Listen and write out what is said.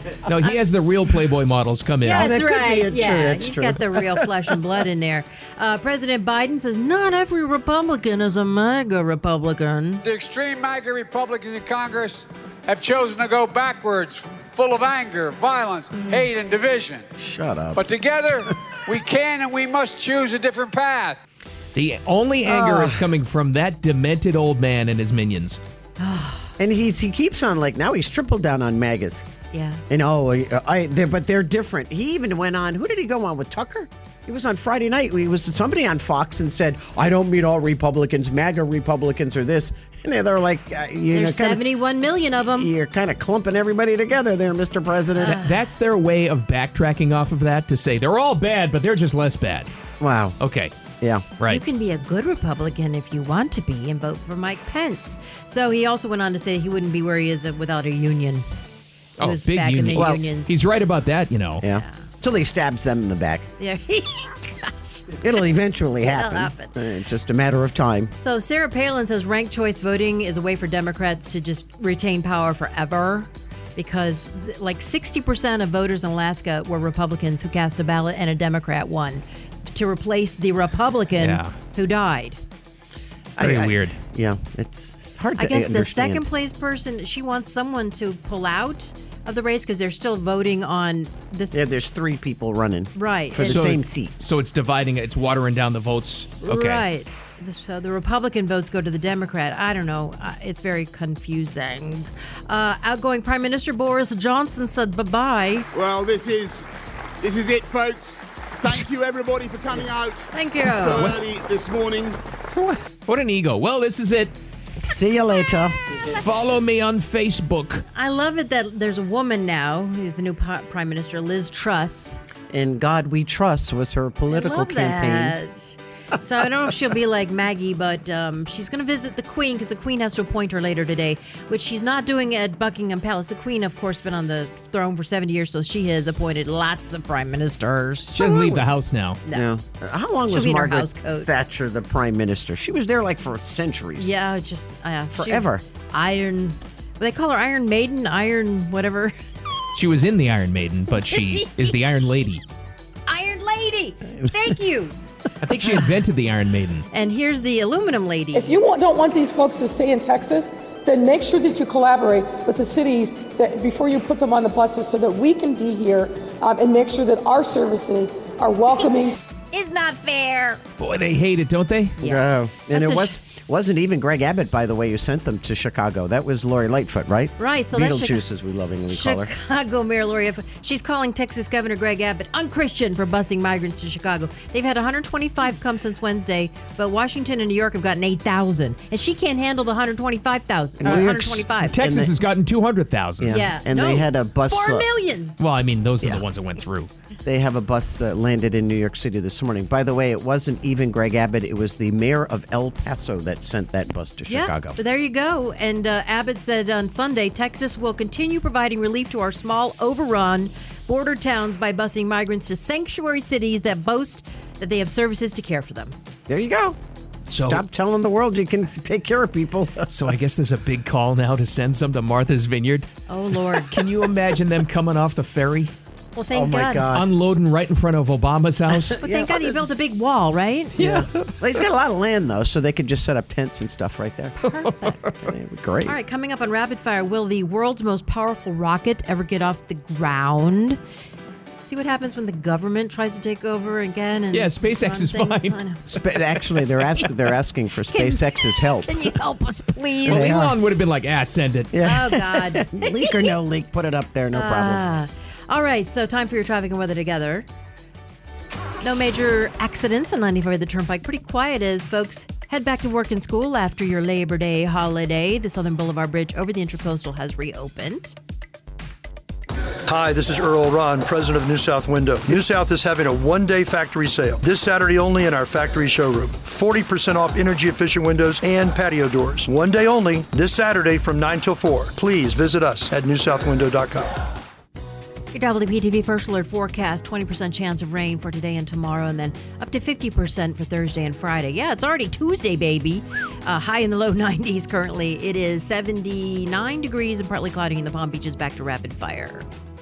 No, he has the real Playboy models come in. Yeah, that's that could be right. a- true, yeah, that's he's true. got the real flesh and blood in there. Uh, President Biden says not every Republican is a MAGA Republican. The extreme MAGA Republicans in Congress have chosen to go backwards, full of anger, violence, hate, and division. Shut up. But together, we can and we must choose a different path. The only anger is coming from that demented old man and his minions. And he, he keeps on like, now he's tripled down on magas. Yeah. And oh, I, I- they're, but they're different. He even went on, who did he go on with? Tucker? He was on Friday night. He was somebody on Fox and said, I don't meet all Republicans. MAGA Republicans are this. And they're like, uh, you There's know, kind of- 71 million of them. You're kind of clumping everybody together there, Mr. President. That's their way of backtracking off of that to say they're all bad, but they're just less bad. wow. Okay. Yeah. Right. You can be a good Republican if you want to be and vote for Mike Pence. So he also went on to say he wouldn't be where he is without a union. He oh, was big back union. in the Well, unions. He's right about that, you know. Yeah. Till he stabs them in the back. Yeah. It'll eventually happen. happen. Uh, It's just a matter of time. So Sarah Palin says ranked choice voting is a way for Democrats to just retain power forever because th- like 60% of voters in Alaska were Republicans who cast a ballot and a Democrat won to replace the Republican Yeah. who died. Very I- I- weird. Yeah. It's hard to I guess the understand. second place person she wants someone to pull out of the race because they're still voting on this Yeah, there's three people running. Right, For the and- same seat. So it's dividing. It's watering down the votes. Okay. Right. So the Republican votes go to the Democrat. I don't know. Uh, It's very confusing. Uh, outgoing Prime Minister Boris Johnson said bye bye. Well, this is this is it, folks. Thank you, everybody, for coming out Thank you. Uh, so early this morning. What an ego. Well, this is it. See you later. Follow me on Facebook. I love it that there's a woman now who's the new po- Prime Minister, Liz Truss. In God We Trust was her political I love campaign. that. So I don't know if she'll be like Maggie, but um, she's going to visit the Queen because the Queen has to appoint her later today, which she's not doing at Buckingham Palace. The Queen, of course, been on the throne for 70 years, so she has appointed lots of prime ministers. She doesn't leave the house now. Yeah. How long She'll was be in her Margaret house coat. Thatcher the prime minister? She was there like for centuries. Yeah, it's just uh, she- Forever. iron. They call her Iron Maiden, Iron whatever, She was in the Iron Maiden, but she is the Iron Lady. Iron Lady. Thank you. I think she invented the Iron Maiden. And here's the aluminum lady. If you want, don't want these folks to stay in Texas, then make sure that you collaborate with the cities that before you put them on the buses, so that we can be here um, and make sure that our services are welcoming. it's not fair. Boy, they hate it, don't they? Yeah. Oh, and That's it a was wasn't even Greg Abbott, by the way, who sent them to Chicago. That was Lori Lightfoot, right? Right, so that's Beetlejuice, Chica- as we lovingly call her. Chicago Mayor Lori F. She's calling Texas Governor Greg Abbott unchristian for busing migrants to Chicago. They've had 125 come since Wednesday, but Washington and New York have gotten 8,000, and she can't handle the 125,000. Uh, New York's 125. Texas And they- has gotten 200,000. Yeah. yeah, And no, they had a bus, Four uh, million. Well, I mean, those are the ones that went through. They have a bus that landed in New York City this morning. By the way, it wasn't even Greg Abbott. It was the mayor of El Paso that sent that bus to Chicago. Yeah, but there you go. And uh, Abbott said on Sunday, Texas will continue providing relief to our small, overrun border towns by busing migrants to sanctuary cities that boast that they have services to care for them. There you go. So- Stop telling the world you can take care of people. So I guess there's a big call now to send some to Martha's Vineyard. Oh Lord! Can you imagine them coming off the ferry, Well, Oh, thank my God. unloading right in front of Obama's house? But thank God he built a big wall, right? Yeah. well, he's got a lot of land, though, so they could just set up tents and stuff right there. That'd be Great. All right, coming up on Rapid Fire, will the world's most powerful rocket ever get off the ground? See what happens when the government tries to take over again. And Yeah, SpaceX run is things? fine. I know. Sp- actually, they're, ask- they're asking for Can- SpaceX's help. Can you help us, please? Well, They are. Elon would have been like, ah, send it. Oh God. leak or no leak, put it up there, no Ah. problem. All right, so time for your traffic and weather together. No major accidents on 94 the Turnpike. Pretty quiet as folks head back to work and school after your Labor Day holiday. The Southern Boulevard Bridge over the Intercoastal has reopened. Hi, this is Earl Ron, president of New South Window. New South is having a one day factory sale this Saturday only in our factory showroom. 40% off energy efficient windows and patio doors. One day only this Saturday from 9 till 4. Please visit us at newsouthwindow.com. Your WPTV First Alert forecast 20% chance of rain for today and tomorrow, and then up to 50% for Thursday and Friday. Yeah, it's already Tuesday, baby. Uh, high in the low 90s currently. It is 79 degrees and partly cloudy in the Palm Beaches back to rapid fire.